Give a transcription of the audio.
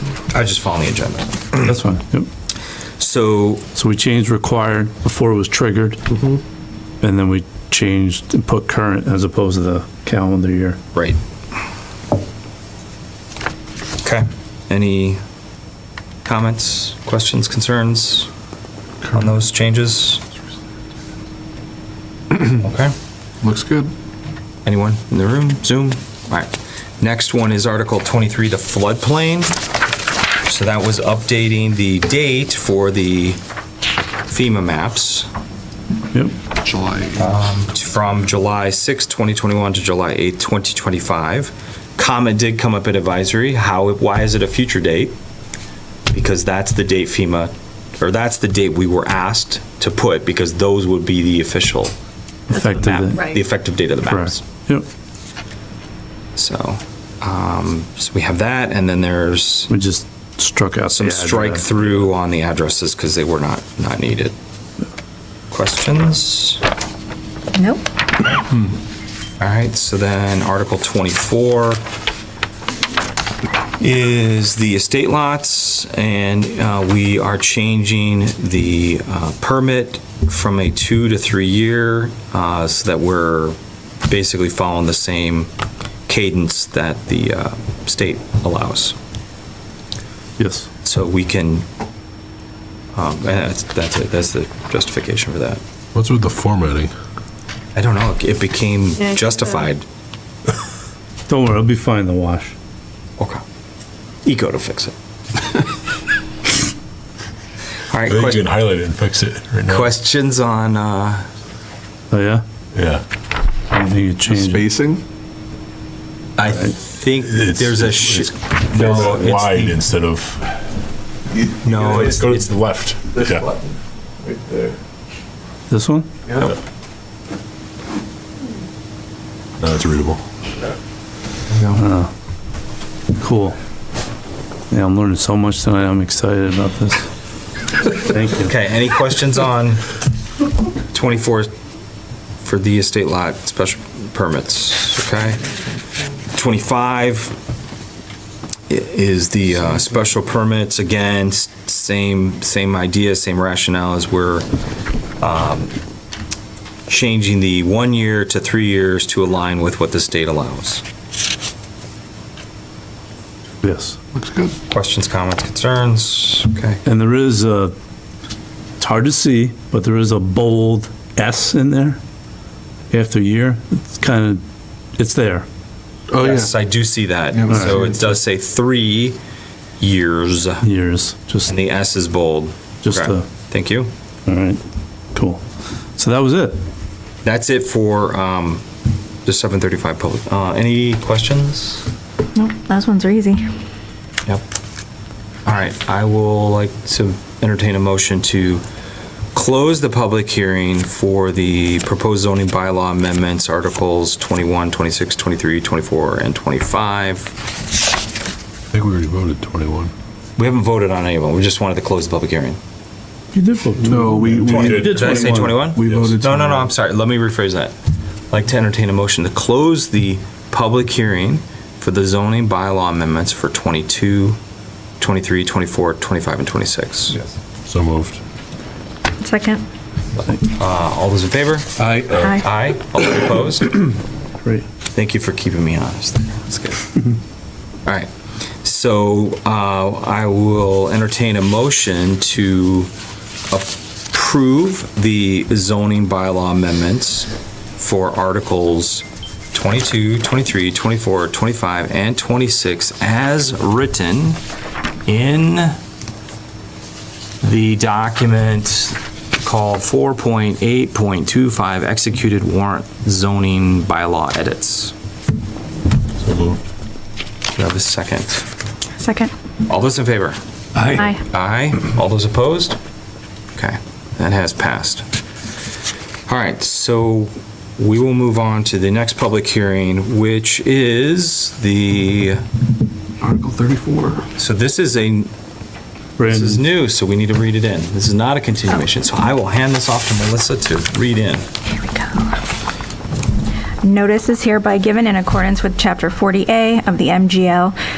I was just following the agenda. That's fine, yep. So, So we changed required, before it was triggered. And then we changed and put current as opposed to the calendar year. right. Okay. Any comments, questions, concerns on those changes? Okay. Looks good. Anyone in the room? Zoom? All right. Next one is Article 23, the floodplain. So that was updating the date for the FEMA maps Yep, July. from July 6, 2021 to July 8, 2025. Comment did come up at advisory. How, why is it a future date? Because that's the date FEMA, or that's the date we were asked to put because those would be the official map, effective, the effective date of the maps. correct. Yep, So, um, so we have that, and then there's we just struck out. some the strike address. through on the addresses because they were not, not needed. Questions? Nope. All right, so then Article 24 is the estate lots, and uh, we are changing the uh, permit from a two to three-year, uh, so that we're basically following the same cadence that the uh, state allows. Yes, So we can, um, and that's, that's it, that's the justification for that. What's with the formatting? I don't know, it became Yeah, I think so. justified. don't worry, it'll be fine in the wash. Okay. Eco to fix it. All right, I think you que- can highlight it and fix it right now. questions on, uh, Oh, yeah? Yeah. I don't think it changed. Spacing? I think Uh, It's- there's a, it's- sh- it's They're No, all it's wide the- instead of. no, it's, Go it's, to the left. Yeah. This one? No, it's readable. Uh, Cool. Yeah, I'm learning so much tonight, I'm excited about this. Thank you. okay, any questions on 24 for the estate lot special permits, okay? 25 i- is the, uh, special permits, again, s- same, same idea, same rationale as we're um, changing the one year to three years to align with what the state allows. Yes. Looks good. Questions, comments, concerns? Okay. And there is a, it's hard to see, but there is a bold S in there after year. It's kind of, it's there. Oh, Yes, I do see that. Yeah, but- So it does say three years, and years, just, the S is bold. just Okay. a, Thank you. all right, cool. So that was it. That's it for um, the 735 public. uh, Any questions? Nope. Those ones are easy. Yep. All right, I will like to entertain a motion to close the public hearing for the proposed zoning bylaw amendments, Articles 21, 26, 23, 24, and 25. I think we already voted 21. We haven't voted on any of them, we just wanted to close the public hearing. You did vote. No, we, Twenty. we, Did Did I say 21? we Yes. voted. No, no, no, I'm sorry, let me rephrase that. I'd Like to entertain a motion to close the public hearing for the zoning bylaw amendments for 22, 23, 24, 25, and 26. So moved. Second. Uh, All those in favor? I, Aye. Aye. All those opposed? Great. Thank you for keeping me honest. That's good. All right. So uh, I will entertain a motion to approve the zoning bylaw amendments for Articles 22, 23, 24, 25, and 26 as written in the document called 4.8.25 Executed Warrant Zoning Bylaw Edits. So moved. Do I have a second? Second. All those in favor? Aye. Aye. All those opposed? Okay, that has passed. All right, so we will move on to the next public hearing, which is the, Article 34. so this is a, this is Brandon, new, so we need to read it in. This is not a continuation, so I will hand this off to Melissa to read in. Here we go. Notice is hereby given in accordance with Chapter 40A of the MGL